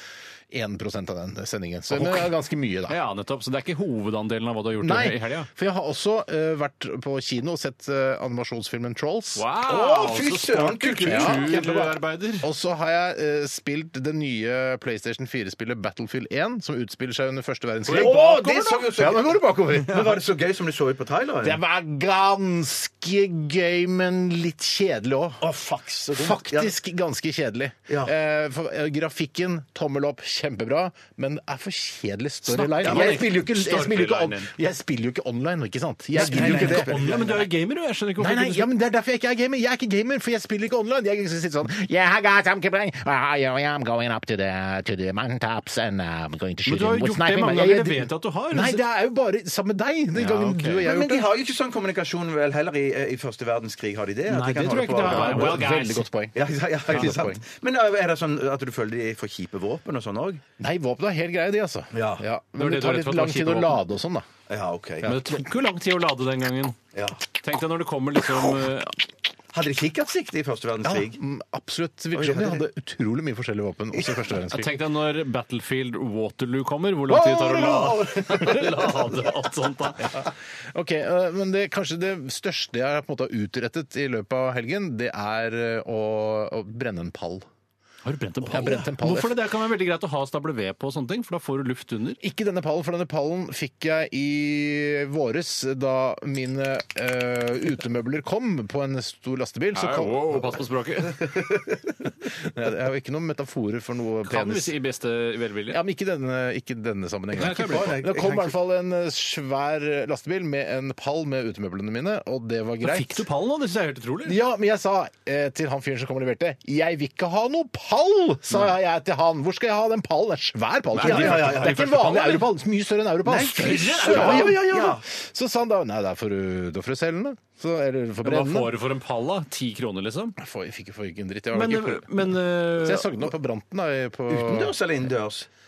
1 av den sendingen. Så men det er ganske mye, da. Ja, nettopp. Så det er ikke hovedandelen av hva du har gjort i- i helga? for jeg har også eh, vært på kino og sett eh, animasjonsfilmen Trolls. Å, fy så søren, sporty kultur- kulturarbeider. Og så har jeg eh, spilt det nye PlayStation 4-spillet Battlefield 1, som utspiller seg under første verdenskrig. Å, det så jo så- Ja, nå går det bakover. Men var det så gøy som du så ut på traileren? Det var ganske gøy, men litt kjedelig òg. Å, fuck, så dumt. Faktisk ganske kjedelig. Ja. Eh, for, eh, grafikken, tommel opp, kjempebra, men det er for kjedelig storyline. Ja, men jeg, spiller jo ikke, jeg, spiller jo ikke on, storylinen. jeg spiller jo ikke online, ikke sant? Jeg spiller jo ikke det. Ja, men du er jo gamer, du. Jeg skjønner ikke Nei, hvorfor nei, ikke du ja, men Det er derfor jeg ikke er gamer. Jeg er ikke gamer, for jeg spiller ikke online. Jeg skal sitte sånn Yeah, guys, I'm playing. Ah, yeah, I'm going up to the, to the mountaintops and uh, I'm going to shoot Men du har him with jo gjort det sniper, mange men- ganger, Ja, det vet jeg at du har. altså. Nei, det er jo bare sammen med deg. Den Ja, gangen ok. du og jeg har Men gjort de det. har jo ikke sånn kommunikasjon vel heller i, eh, i første verdenskrig, har de det? At Nei, de kan det tror jeg holde ikke på- det har. Ja, Well, guys. Veldig godt poeng. Ja, ja, ja, ikke godt sant. poeng. Men ø, er det sånn at du føler de får kjipe våpen og sånn òg? Nei, våpen er helt greie, de, altså. Ja. Det var Men det det du var tar redd litt for at lang det tid var å kjipe lade og sånn, da. Ja, OK. Men det tok jo lang tid å lade den gangen. Ja. Tenk deg når det kommer liksom eh, Hadde de kikkertsikte i første verdenskrig? Mm, Absolutt. Oi, Virker som de hadde hadde utrolig mye forskjellige våpen også i første verdenskrig. Tenk deg når Battlefield Waterloo kommer, hvor lang tid det tar å lade, lade alt sånt da. Ok, eh, men det, kanskje det største jeg på en måte har utrettet i løpet av helgen, det er eh, å, å brenne en pall. Har du brent en Jeg har brent en pall. Hvorfor det? Det kan være veldig greit å ha stable ved på og sånne ting, for da får du luft under. Ikke denne pallen, for denne pallen fikk jeg i våres da mine eh, utemøbler kom på en stor lastebil. Så kom, pass på språket. jeg har jo ikke noen metaforer for noe Kan vi penis. si i beste velvilje. Ja, men ikke denne, ikke denne sammenhengen. Nei, det kan jeg bli på. det kom i hvert fall en eh, svær lastebil med en pall med utemøblene mine, og det var greit. Fikk du pallen nå? Det syns jeg er helt utrolig. Ja, men jeg sa eh, til han fyren som kom og leverte Jeg vil ikke ha noe pall, sa jeg til han. Hvor skal jeg ha den pallen? En svær pall. ja, ja, ja, ja. Det er ikke en vanlig europall. Mye større enn europall. Nei, større ja, ja, ja, ja. Ja. Så sa han da Nei, det er for, uh, da får du selge den, da. Så, eller for Hva brennende. får du for en pall, da? Ti kroner, liksom? Jeg får- jeg fikk jo for ikke en dritt. Jeg var Men, ikke full. men så eh, jeg sagde den opp på branten. Da, i- på, Utendørs eller innendørs?